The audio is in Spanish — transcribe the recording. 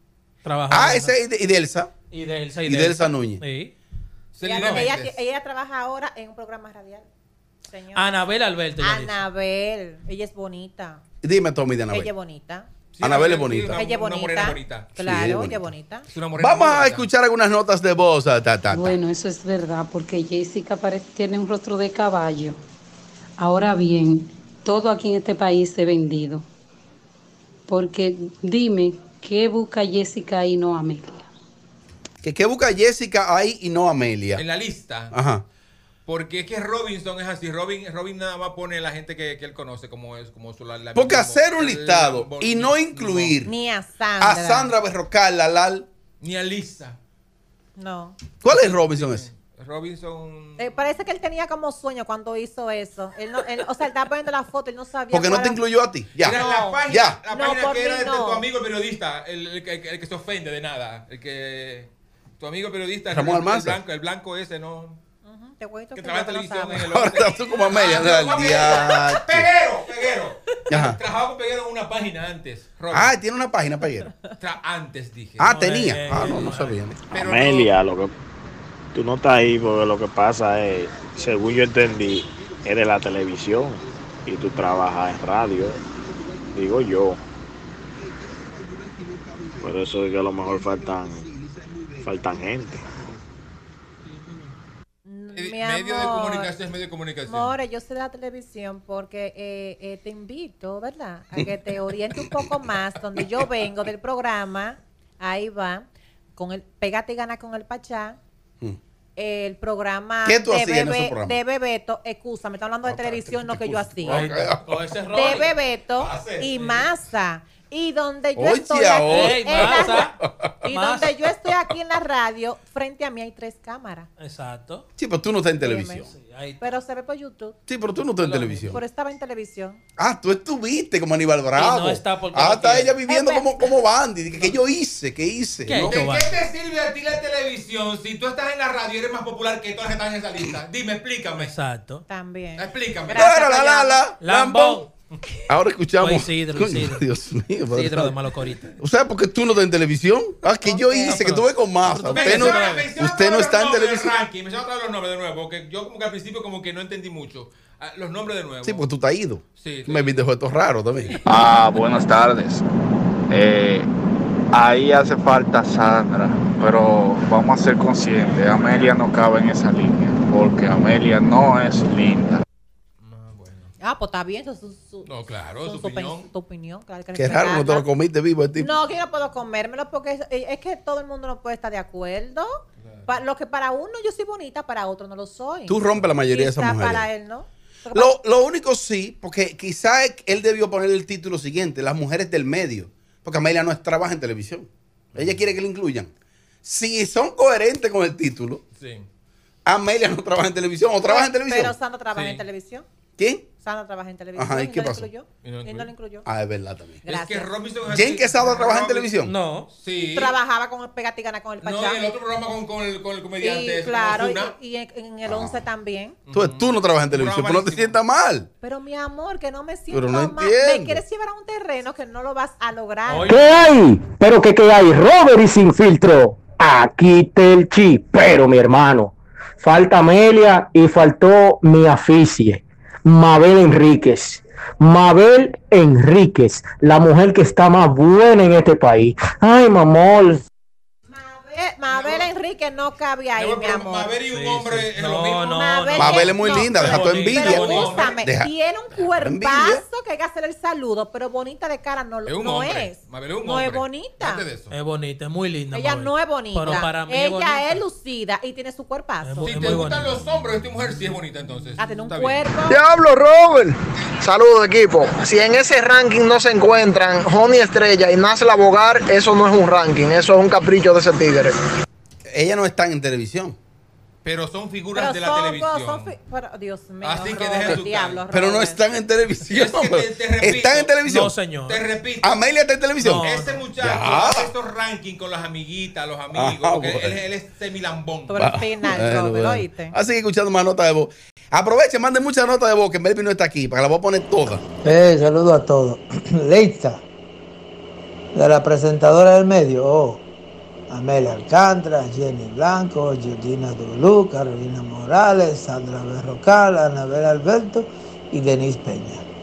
Trabajaba. Ah, ese es de- y de Elsa. Y Delsa. y Y, de Elsa Delsa Núñez. Sí. Ella, Celina ella- Méndez. ella trabaja ahora en un programa radial. Señor. Ah, Anabel Alberto. ya dice. Anabel. Ella es bonita. Dime, Tommy de Ella es Anabel. bonita. Sí, Anabel es sí, bonita. una- ella es una bonita. morena bonita. Claro, Sí, es ella es bonita. bonita. Es una morena Vamos muy a bonita. escuchar algunas notas de voz. ah, ta, ta, ta. Bueno, eso es verdad, porque Jessica pare- tiene un rostro de caballo. Ahora bien, todo aquí en este país se vendido. Porque dime, ¿qué busca Jessica y no Amelia? ¿Qué, qué busca Jessica ahí y no Amelia? En la lista. Ajá. Porque es que Robinson es así. Robin, Robin nada más pone a la gente que, que él conoce como es, como su la, la- Porque como- hacer un listado la- y no incluir Ni a Sandra. a Ah, Sandra Berrocal, la Lal. Ni a Lisa. No. ¿Cuál es Robinson ese? Robinson. Eh, parece que él tenía como sueño cuando hizo eso. Él no, él- o sea, él estaba poniendo la foto, él no sabía. Porque no cuál te era- incluyó a ti. Ya. Mira, la página, ya. la No, página por que mí era de no. tu amigo periodista, el, el que- el que- el que se ofende de nada. El que. Tu amigo periodista. el- Ramón el, Almanza. blanco, el blanco ese, ¿no? Ujú, te cuento Que que trabaja en yo no televisión sabe. en el Ahora estás tú como a media. Ah, no, Al día. Peguero, Peguero. Ajá. Trabajaba con Peguero en una página antes. Robin. Ah, tiene una página, Peguero. Tra- antes dije. Ah, No, tenía. eh, Ah, eh, no, no eh, sabía. Pero no- Amelia, lo que tú no estás ahí porque lo que pasa es, según yo entendí, eres de la televisión y tú trabajas en radio, digo yo. Por eso es que a lo mejor faltan, faltan gente. Mm, Mi eh, medio de amor, comunicación es medio de comunicación. More, yo sé de la televisión porque eh, eh, te invito, ¿verdad? A que te oriente un poco más, donde yo vengo del programa, ahí va, con el Pégate y Gana con el Pachá, Mm. el programa, ¿Qué tú de, hacías en ese programa? de Bebeto, excusa, me está hablando de televisión, no que yo hacía. Oye, o ese es de Robin. Bebeto Pase, sí. y Massa. Y donde yo Oye, estoy aquí, ahora. Ey, en la Massa. ra- y Massa. donde yo estoy aquí en la radio, frente a mí hay tres cámaras. Exacto. Sí, pero tú no estás en televisión. Sí, ahí- Pero se ve por YouTube. Sí, pero tú no estás en Lo- televisión. Pero estaba en televisión. Ah, tú estuviste como Aníbal Bravo. Y no está porque ah, no está quiere. ella viviendo Espera. como, como Bandy. ¿Qué yo hice? ¿Qué hice? ¿Qué? ¿No? ¿De qué te sirve a ti la televisión si tú estás en la radio y eres más popular que todas las que están en esa lista? Dime, explícame. Exacto. También. Explícame. Gracias. La, la, la, la, Lambón. Ahora escuchamos. Fue Isidro, Coño, Isidro. Dios mío. padre. Sidro de malo corita. O sea, porque tú no estás en televisión. Ah, que yo Ok. hice, que tuve con masa. Usted no, Menciona- menciona usted no todos está en los nombres del televisión. ranking. Menciona todos los nombres de nuevo, porque yo como que al principio como que no entendí mucho. Ah, Los nombres de nuevo. Sí, pues. porque tú te has ido. Sí, sí. Me viste juegos raros también. Ah, buenas tardes. Eh, ahí hace falta Sandra, pero vamos a ser conscientes, Amelia no cabe en esa línea, porque Amelia no es linda. Ah, bueno. Ah, pues está bien. Eso es su, No, claro, su- su su pen- opinión. tu opinión, claro, hay que Qué raro, no te lo respetarla. comiste vivo el tipo. No, que yo no puedo comérmelo porque es, eh, es que todo el mundo no puede estar de acuerdo. Pa- lo que para uno yo soy bonita, para otro no lo soy. Tú rompes la mayoría de Quizá esas mujeres. para él, ¿no? Porque Lo, lo único sí, porque quizás él debió poner el título siguiente, Las mujeres del medio, porque Amelia no es- trabaja en televisión. Ella quiere que la incluyan. Si son coherentes con el título, Sí. Amelia no trabaja en televisión o trabaja en televisión. Pero Sandra trabaja Sí. en televisión. ¿Quién? Sandra trabaja en televisión. Ajá, ¿y qué no la pasó? incluyó. Y no Y no incluyó. lo incluyó. Ah, es verdad también. Gracias. Es que Robinson es ¿Jen así. Quesada trabaja en Robin- televisión? No. Sí. Trabajaba con el Pégate y Gana con el Pachá. No, y el otro programa con, con, el, con el comediante. sí, este, claro. Y, Ozuna. y en, en el 11 Ah. también. Entonces tú no trabajas en televisión, pero no te malísimo. sientas mal. Pero mi amor, que no me siento Pero no mal. entiendo. Me quieres llevar a un terreno que no lo vas a lograr. Oye, ¿Qué hay? Pero que qué hay, Robert y sin filtro. Aquí te el pero mi hermano. Falta Amelia y faltó mi aficie, Mabel Enríquez. Mabel Enríquez, la mujer que está más buena en este país. Ay, mamor. Mabel, Mabel Enrique no cabe ahí, Pero- mi pero amor. Mabel y un Sí, hombre sí. es No, lo mismo. no. Mabel es muy linda, deja tu pero- envidia. Pero bonita. úsame, Deja- tiene un envidia. cuerpazo que hay que hacerle el saludo, pero bonita de cara no, Es un no hombre. es. Mabel es un no hombre. es bonita. Fíjate de eso. Es bonita, es muy linda. Ella Mabel. no es bonita. Pero para mí Ella es, es, bonita. lucida y tiene su Es cuerpazo. bu- Si es te muy gustan bonita. los hombres, esta mujer sí es bonita entonces. Ah, tiene un Está bien. cuerpo. Diablo, Robert. Saludos, equipo. Si en ese ranking no se encuentran Johnny Estrella y Nasla Bogar, eso no es un ranking, eso es un capricho de ese tigre. Ella no está en televisión. Pero son figuras de Pero son, la televisión. son fi- pero, Dios mío. Así que Robert, dejen su diablo, Pero no Robert. están en televisión. pues. Es que te- te repito, están en televisión. No, señor. Te repito. Amelia está en televisión. No. Ese muchacho Ah, Ya. hace estos rankings con las amiguitas, los amigos. Ah, porque bueno. él, él es semilambón. Sobre el final, Bueno, Robert, bueno. ¿oíste? Así que escuchando más notas de voz. Aprovechen, manden muchas notas de voz que Melvin no está aquí, para que la voy a poner toda. Eh, saludo a todos. Leita, de la presentadora del medio, oh, Amelia Alcántara, Jenny Blanco, Georgina Dulú, Carolina Morales, Sandra Berrocal, Anabel Alberto y Denise Peña.